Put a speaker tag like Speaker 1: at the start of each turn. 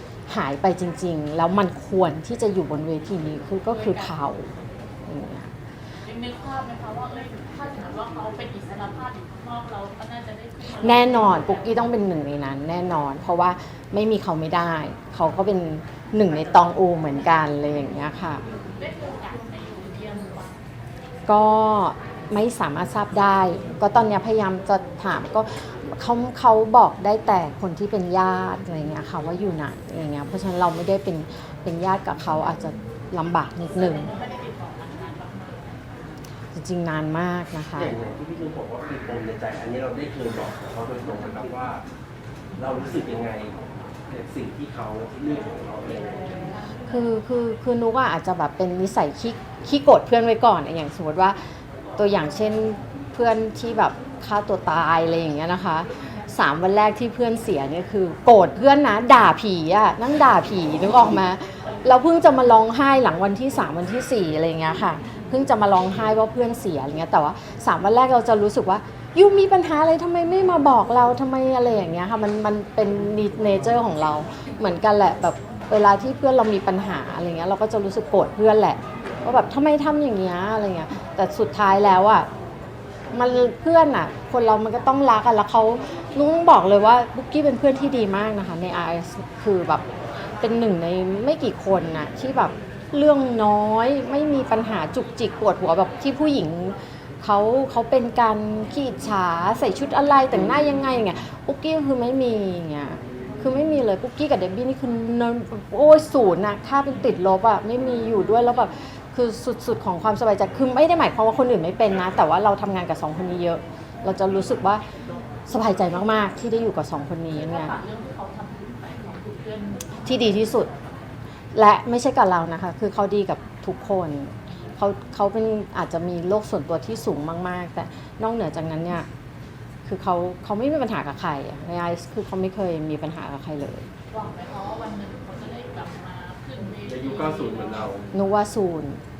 Speaker 1: หายไปจริง ๆ แล้วมันควรที่จะอยู่บนเวทีนี้คือก็คือเขาอย่างเงี้ย
Speaker 2: ยังนึกภาพไหมคะว่าเอ้ยถ้าสมมติ ว่าเขาเป็นอิสระภาพอยู่ข้างนอกเราก็น่าจะได้ขึ้นมา
Speaker 1: แน่นอนปุ๊กกี้ต้องเป็นหนึ่งในนั้น แน่นอน เพราะว่าไม่มีเขาไม่ได้ เขาก็เป็นหนึ่งในตองอูเหมือนกันเลยอย่างเงี้ยค่ะ
Speaker 2: ได้มีโอกาสไปอยู่เที่ยงหรือเปล่า
Speaker 1: ก็ไม่สามารถทราบได้ ก็ตอนเนี้ยพยายามจะถามก็เขาเขาบอกได้แต่คนที่เป็นญาติอะไรเงี้ยค่ะว่าอยู่ไหนอะไรเงี้ยเพราะฉะนั้นเราไม่ได้เป็นเป็นญาติกับเขาอาจจะลำบากนิดนึง
Speaker 2: ไม่ได้ติดต่อมานานมาก
Speaker 1: จ ริงๆนานมากนะคะ
Speaker 3: อย่างอย่างที่พี่นุ้บอกว่ามีปมในใจ อันนี้เราได้เคยบอกกับเขาโดยตรงนะครับว่า เรารู้สึกยังไงในสิ่งที่เขาเรื่องของเราเอง
Speaker 1: คือคือคือนุกอะอาจจะแบบเป็นนิสัยขี้ขี้โกรธเพื่อนไว้ก่อนอะอย่างสมมติว่าตัวอย่างเช่นเพื่อนที่แบบฆ่าตัวตายอะไรอย่างเงี้ยนะคะสามวันแรกที่เพื่อนเสียเนี่ยคือ โกรธเพื่อนนะด่าผีอะนั่งด่าผีนึกออกมาเราเพิ่งจะมาร้องไห้หลังวันที่สามวันที่สี่อะไรอย่างเงี้ยค่ะ เพิ่งจะมาร้องไห้ว่าเพื่อนเสียอะไรเงี้ยแต่ว่าสามวันแรกเราจะรู้สึกว่ายูมีปัญหาอะไรทำไมไม่มาบอกเราทำไมอะไรอย่างเงี้ยค่ะมันมันเป็นเนเจอร์ของเราเหมือนกันแหละแบบเวลาที่เพื่อนเรามีปัญหาอะไรเงี้ยเราก็จะรู้สึกโกรธเพื่อนแหละว่าแบบทำไมทำอย่างเงี้ยอะไรเงี้ยแต่สุดท้ายแล้วอะมันเพื่อนอะ คนเรามันก็ต้องรักกันแล้วเขานุ้งบอกเลยว่าบุ๊กกี้เป็นเพื่อนที่ดีมากนะคะใน RS คือแบบเป็นหนึ่งในไม่กี่คนนะที่แบบ เรื่องน้อยไม่มีปัญหาจุกจิกปวดหัวแบบที่ผู้หญิงเขาเขาเป็นการขี้อิจฉาใส่ชุดอะไรแต่งหน้ายังไงอย่างเงี้ยปุ๊กกี้คือไม่มีอย่างเงี้ยคือไม่มีเลยปุ๊กกี้กับเดบบี้นี่คือเนินโอ้ยศูนย์นะค่าเป็นติดลบอะไม่มีอยู่ด้วยแล้วแบบคือสุดๆของความสบายใจคือไม่ได้หมายความว่าคนอื่นไม่เป็นนะ แต่ว่าเราทำงานกับสองคนนี้เยอะ เราจะรู้สึกว่าสบายใจมากๆ ที่ได้อยู่กับสองคนนี้
Speaker 2: ๆก็
Speaker 1: เนี่ย
Speaker 2: ฝากเรื่องที่เขาทำไปของเพื่อน
Speaker 1: ที่ดีที่สุด และไม่ใช่กับเรานะคะ คือเขาดีกับทุกคนเขาเขาเป็นอาจจะมีโลกส่วนตัวที่สูงมาก ๆ แต่นอกเหนือจากนั้นเนี่ยคือเขาเขาไม่มีปัญหากับใครอะในไอซ์คือเขาไม่เคยมีปัญหากับใครเลย
Speaker 2: หวังไหมคะว่าวันหนึ่งเขาจะได้กลับมาขึ้นเว
Speaker 3: ใน
Speaker 2: ที
Speaker 3: ยุค90เหมือนเรา
Speaker 1: นุว่าซูน